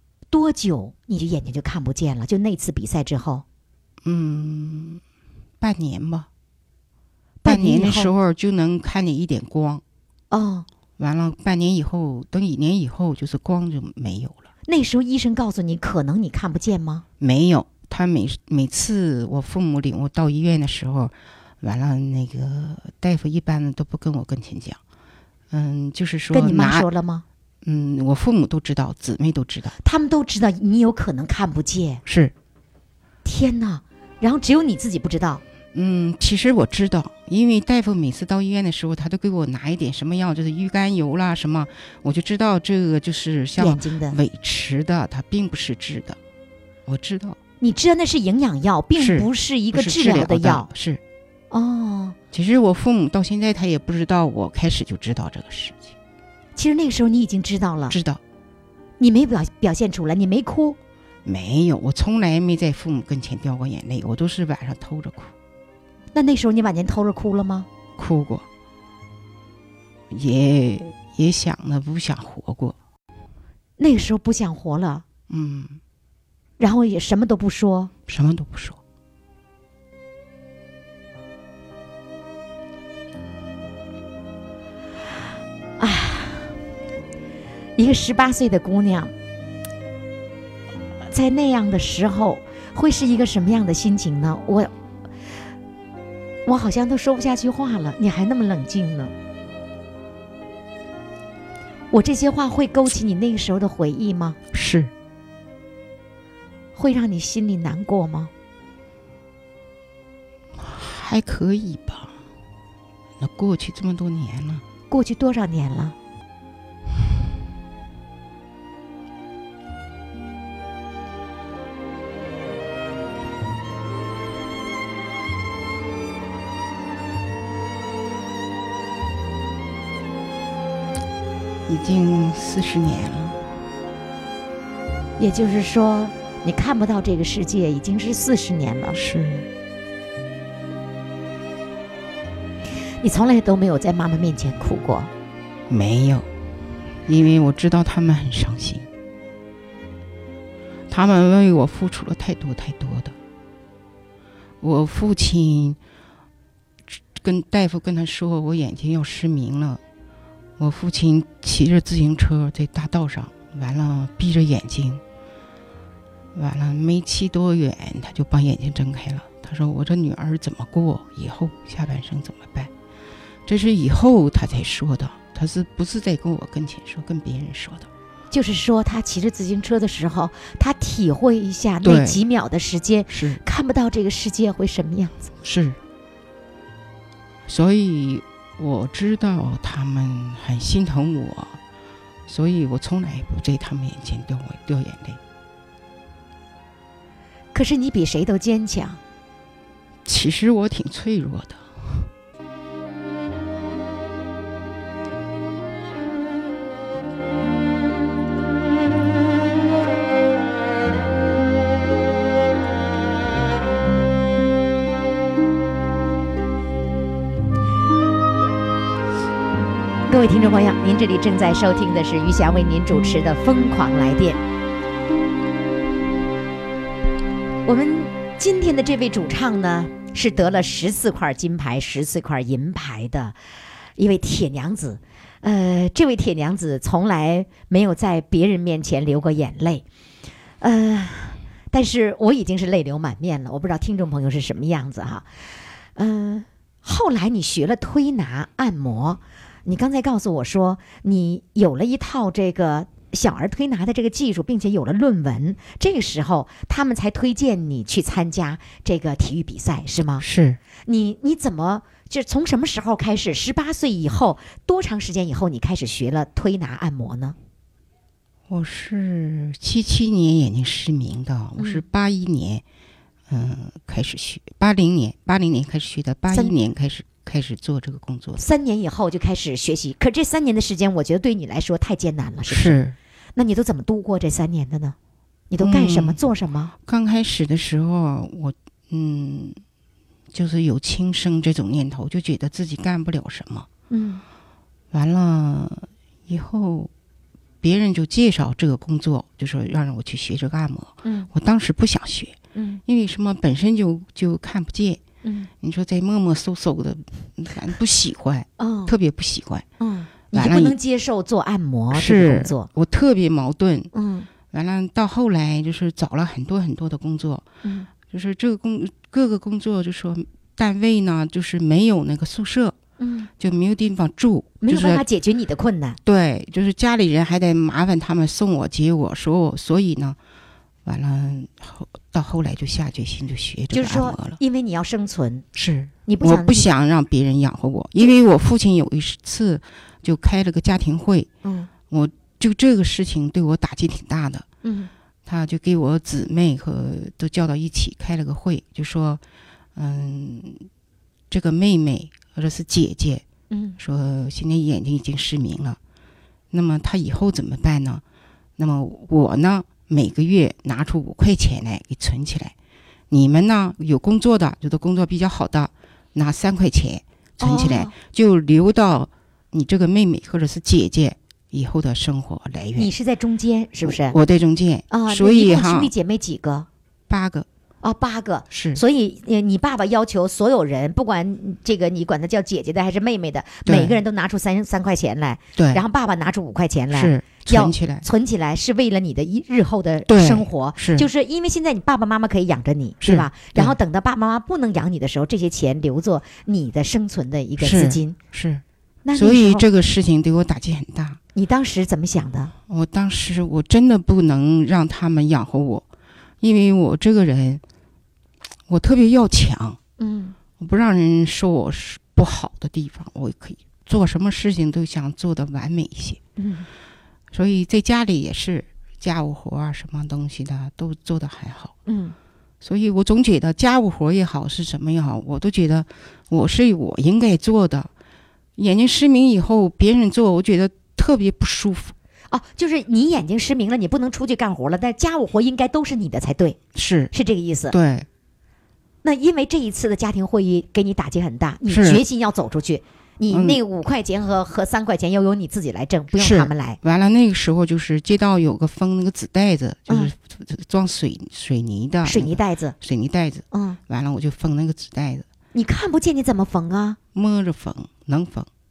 多久你就眼睛就看不见了？就那次比赛之后，嗯，半年吧。半半年年以的时后候就能看见一点光，哦，完了半年以后，等一年以后就是光就没有了。那时候医生告诉你可能你看不见吗？没有，他每每次我父母领我到医院的时候，完了那个大夫一般的都不跟我跟前讲，嗯，就是说跟你妈拿说了吗？嗯，我父母都知道，姊妹都知道，他们都知道你有可能看不见，是，天哪！然后只有你自己不知道，嗯，其实我知道，因为大夫每次到医院的时候，他都给我拿一点什么药，就是鱼肝油啦什么，我就知道这个就是眼像睛的，伪吃的，它并不是治的，我知道你知道那是营养药，并是不是一一个治疗的药是。哦。其实我父母到现在他也不知道，我开始就知道这个事情，其实那个时候你已经知道了，知道你没表表现出来，你没哭，没有？我从来没在父母跟前掉过眼泪，我都是晚上偷着哭，那那时候你晚年偷着哭了吗？哭过，也也想着不想活过，那个时候不想活了，嗯。然后也什么都不说，什么都不说。一个十八岁的姑娘，在那样的时候会是一个什么样的心情呢？我，我好像都说不下去话了，你还那么冷静呢。我这些话会勾起你那个时候的回忆吗？是，会让你心里难过吗？还可以吧。那过去这么多年了，过去多少年了？已经四十年了。也就是说，你看不到这个世界已经是四十年了，是，你从来都没有在妈妈面前哭过。没有，因为我知道他们很伤心，他们为我付出了太多太多的。我父亲跟大夫跟他说我眼睛要失明了，我父亲骑着自行车在大道上，完了闭着眼睛，完了没骑多远他就把眼睛睁开了。他说：“我这女儿怎么过以后下半生怎么办？”这是以后他才说的，他是不是在跟我跟前说，跟别人说的？就是说，他骑着自行车的时候，他体会一下那对几秒的时间，是看不到这个世界会什么样子。是，所以我知道他们很心疼我，所以我从来不在他们眼前掉我掉眼泪。可是你比谁都坚强。其实我挺脆弱的，各位听众朋友，您这里正在收听的是余霞为您主持的《疯狂来电》。我们今天的这位主唱呢，是得了十四块金牌、十四块银牌的一位铁娘子。呃，这位铁娘子从来没有在别人面前流过眼泪，呃，但是我已经是泪流满面了。我不知道听众朋友是什么样子哈。嗯、后来你学了推拿按摩，你刚才告诉我说你有了一套这个小儿推拿的这个技术，并且有了论文，这个时候他们才推荐你去参加这个体育比赛，是吗？是你你怎么就是从什么时候开始？十八岁以后多长时间以后你开始学了推拿按摩呢？我是七七年眼睛失明的，我是八一年，嗯、开始学，八零年八零年开始学的，八一三年开始开始做这个工作的。三年以后就开始学习，可这三年的时间，我觉得对你来说太艰难了，是不是？是那你都怎么度过这三年的呢？你都干什么？嗯做什么？刚开始的时候，啊我嗯，就是有轻生这种念头，就觉得自己干不了什么。嗯完了以后，别人就介绍这个工作，就说让让我去学这个按摩。嗯我当时不想学，嗯因为什么本身就就看不见，嗯你说再磨磨嗖嗖的，反正不喜欢，哦特别不喜欢。嗯，你完就了不你能接受做按摩哦这个是工作？我特别矛盾。嗯完了到后来就是找了很多很多的工作，嗯就是这个工各个工作就说单位呢就是没有那个宿舍，嗯，就没有地方住，没有就是办法解决你的困难。对，就是家里人还得麻烦他们送我接我，说我所以呢，完了后到后来就下决心就学这就个是按摩说了，。因为你要生存，是，你不我想不想让别人养活我，因为我父亲有一次就开了个家庭会，嗯就这个事情对我打击挺大的。嗯他就给我姊妹和都叫到一起开了个会，就说，嗯，这个妹妹或者是姐姐，嗯说现在眼睛已经失明了，那么她以后怎么办呢？那么我呢，每个月拿出五块钱来给存起来，你们呢有工作的，觉得工作比较好的，拿三块钱存起来，哦就留到你这个妹妹或者是姐姐以后的生活来源。你是在中间，是不是？我在中间啊，所你一以共兄哈弟，姐妹几个？八个哦，八个。是所以，呃你爸爸要求所有人，不管这个你管他叫姐姐的还是妹妹的，对每个人都拿出三三块钱来，对，然后爸爸拿出五块钱来，是要存起来，存起来是为了你的一日后的对生活。是就是因为现在你爸爸妈妈可以养着你，是是吧？对然后等到爸爸妈妈不能养你的时候，这些钱留作你的生存的一个资金。是，那那所以时候这个事情对我打击很大。你当时怎么想的？我当时我真的不能让他们养活我，因为我这个人，我特别要强，嗯我不让人说我是不好的地方，我可以做什么事情都想做的完美一些。嗯所以在家里也是家务活啊，什么东西的都做得很好。嗯所以我总觉得家务活也好是什么也好，我都觉得我是我应该做的。眼睛失明以后，别人做，我觉得特别不舒服。哦，就是你眼睛失明了，你不能出去干活了，但家务活应该都是你的才对，是，是这个意思。对，那因为这一次的家庭会议给你打击很大，你是决心要走出去，你嗯那五块钱和、和三块钱要由你自己来挣，不用是他们来。完了，那个时候就是街道有个封那个纸袋子，就是装水、水泥的嗯水泥那个袋子，水泥袋子。嗯，完了，我就封那个纸袋子，你看不见你怎么缝啊？摸着缝，能缝。